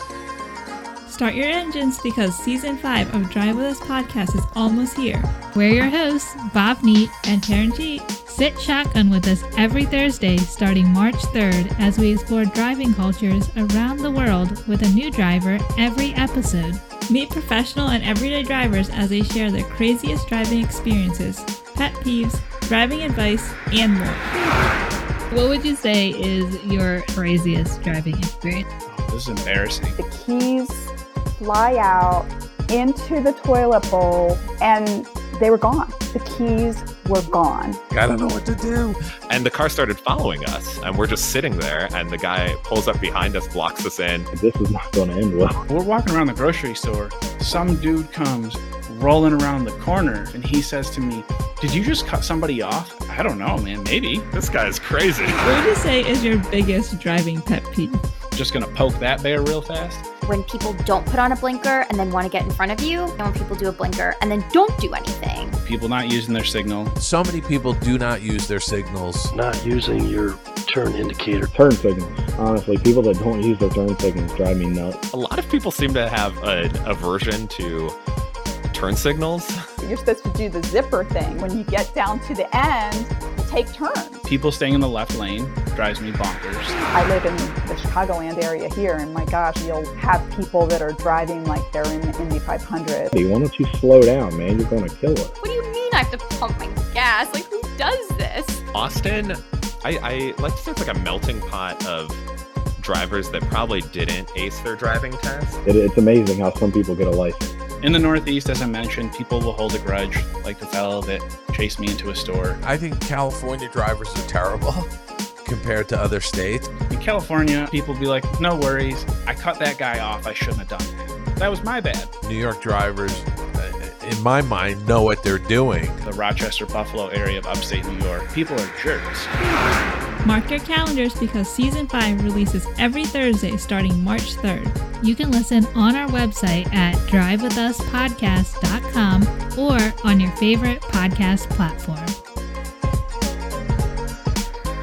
Start your engines because season five of Drive With Us podcast is almost here. We're your hosts, Bob Neat And Taryn G. Sit shotgun with us every Thursday starting March 3rd as we explore driving cultures around the world with a new driver every episode. Meet professional and everyday drivers as they share their craziest driving experiences, pet peeves, driving advice, and more. What would you say is your craziest driving experience? Oh, This is embarrassing. The keys fly out into the toilet bowl and they were gone. The keys were gone. I don't know what to do. And the car started following us, and we're just sitting there. And the guy pulls up behind us, blocks us in. this is not going to end well. We're walking around the grocery store. Some dude comes rolling around the corner and he says to me, Did you just cut somebody off? I don't know, man. Maybe. This guy is crazy. What would you say is your biggest driving pet peeve? Just gonna poke that bear real fast. when people don't put on a blinker and then want to get in front of you, and when people do a blinker and then don't do anything. People not using their signal. So many people do not use their signals. not using your turn indicator. Turn signals. Honestly, people that don't use their turn signals drive me nuts. A lot of people seem to have an aversion to turn signals. You're supposed to do the zipper thing. When you get down to the end, you take turns. People staying in the left lane drives me bonkers. I live in the Chicagoland area here, and my gosh, you'll have people that are driving like they're in the Indy 500. Hey, why don't you slow down, man? You're going to kill us. What do you mean I have to pump my gas? Like, who does this? Austin, I, I like to say it's like a melting pot of drivers that probably didn't ace their driving test. It, it's amazing how some people get a license. In the Northeast, as I mentioned, people will hold a grudge, like the fellow that chased me into a store. I think California drivers are terrible compared to other states. In California, people be like, No worries. I cut that guy off. I shouldn't have done that. That was my bad. New York drivers, uh, in my mind, know what they're doing. The Rochester, Buffalo area of upstate New York. People are jerks. Mark your calendars because season five releases every Thursday starting March 3rd. You can listen on our website at drivewithuspodcast.com or on your favorite podcast platform.